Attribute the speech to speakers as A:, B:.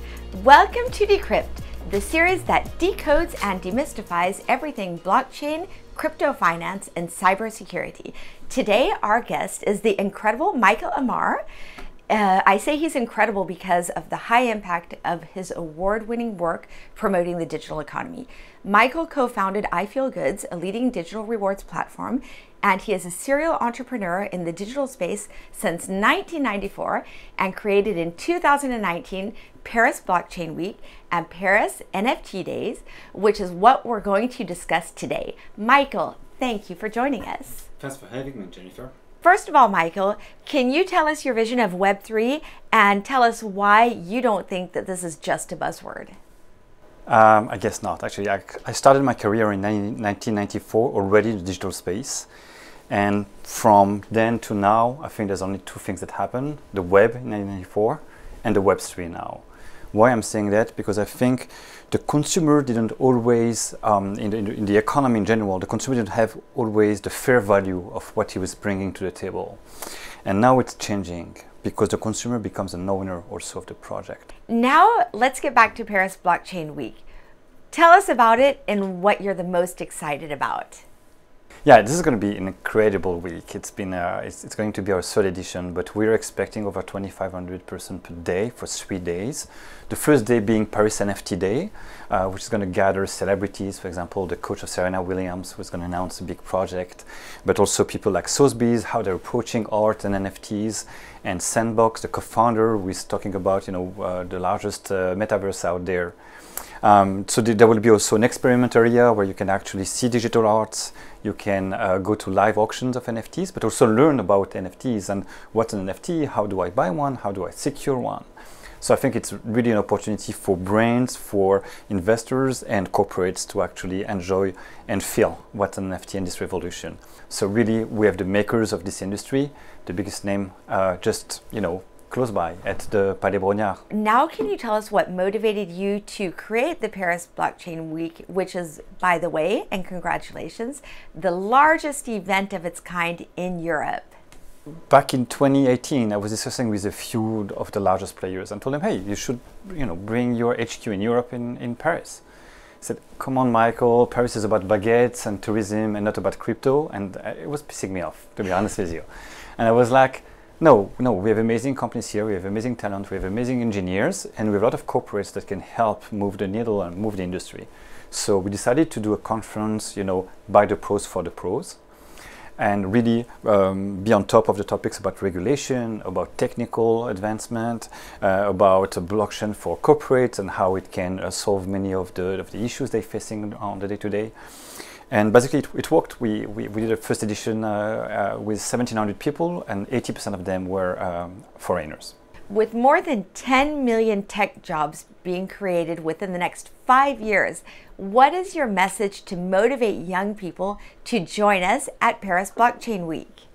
A: Welcome to D'Crypt, the series that decodes and demystifies everything blockchain, crypto finance, and cybersecurity. Today, our guest is the incredible Michael Amar. Uh, I say he's incredible because of the high impact of his award winning work promoting the digital economy. Michael co founded iFeelGoods, a leading digital rewards platform, and he is a serial entrepreneur in the digital space since 1994 and created in 2019 Paris Blockchain Week and Paris NFT Days, which is what we're going to discuss today. Michael, thank you for joining us.
B: Thanks for having me, Jennifer.
A: First of all, Michael, can you tell us your vision of Web3 and tell us why you don't think that this is just a buzzword?
B: Um, I guess not. Actually, I, I, started my career in 1994 already in the digital space. And from then to now, I think there's only two things that happen the web in 1994 and the Web3 now. Why I'm saying that? Because I think the consumer didn't always, um, in, the, in, the, economy in general, the consumer didn't have always the fair value of what he was bringing to the table. And now it's changing because the consumer becomes an owner also of the project.
A: Now let's get back to Paris Blockchain Week. Tell us about it and what you're the most excited about.
B: Yeah, this is going to be an incredible week. It's been uh, it's, it's, going to be our third edition, but we're expecting over 2,500 person per day for three days. The first day being Paris NFT Day, uh, which is going to gather celebrities. For example, the coach of Serena Williams, who's going to announce a big project, but also people like Sotheby's, how they're approaching art and NFTs, and Sandbox, the co-founder, who is talking about you know uh, the largest uh, metaverse out there. Um, so th there will be also an experiment area where you can actually see digital arts. You can uh, go to live auctions of NFTs, but also learn about NFTs and what's an NFT, how do I buy one, how do I secure one. So I think it's really an opportunity for brands, for investors and corporates to actually enjoy and feel what's an NFT in this revolution. So really, we have the makers of this industry, the biggest name, uh, just you know close by at the Palais Brongniart.
A: Now, can you tell us what motivated you to create the Paris Blockchain Week, which is, by the way, and congratulations, the largest event of its kind in Europe?
B: Back in 2018, I was discussing with a few of the largest players and told them, hey, you should you know, bring your HQ in Europe in, in Paris. I said, come on, Michael, Paris is about baguettes and tourism and not about crypto. And uh, it was pissing me off, to be honest with you. And I was like, no, no, we have amazing companies here, we have amazing talent, we have amazing engineers, and we have a lot of corporates that can help move the needle and move the industry. So we decided to do a conference, you know, by the pros for the pros, and really um, be on top of the topics about regulation, about technical advancement, uh, about blockchain for corporates and how it can uh, solve many of the, of the issues they're facing on the day-to-day. day to day and basically, it, it worked. We, we, we, did a first edition uh, uh, with 1,700 people, and 80% of them were um, foreigners.
A: With more than 10 million tech jobs being created within the next five years, what is your message to motivate young people to join us at Paris Blockchain Week?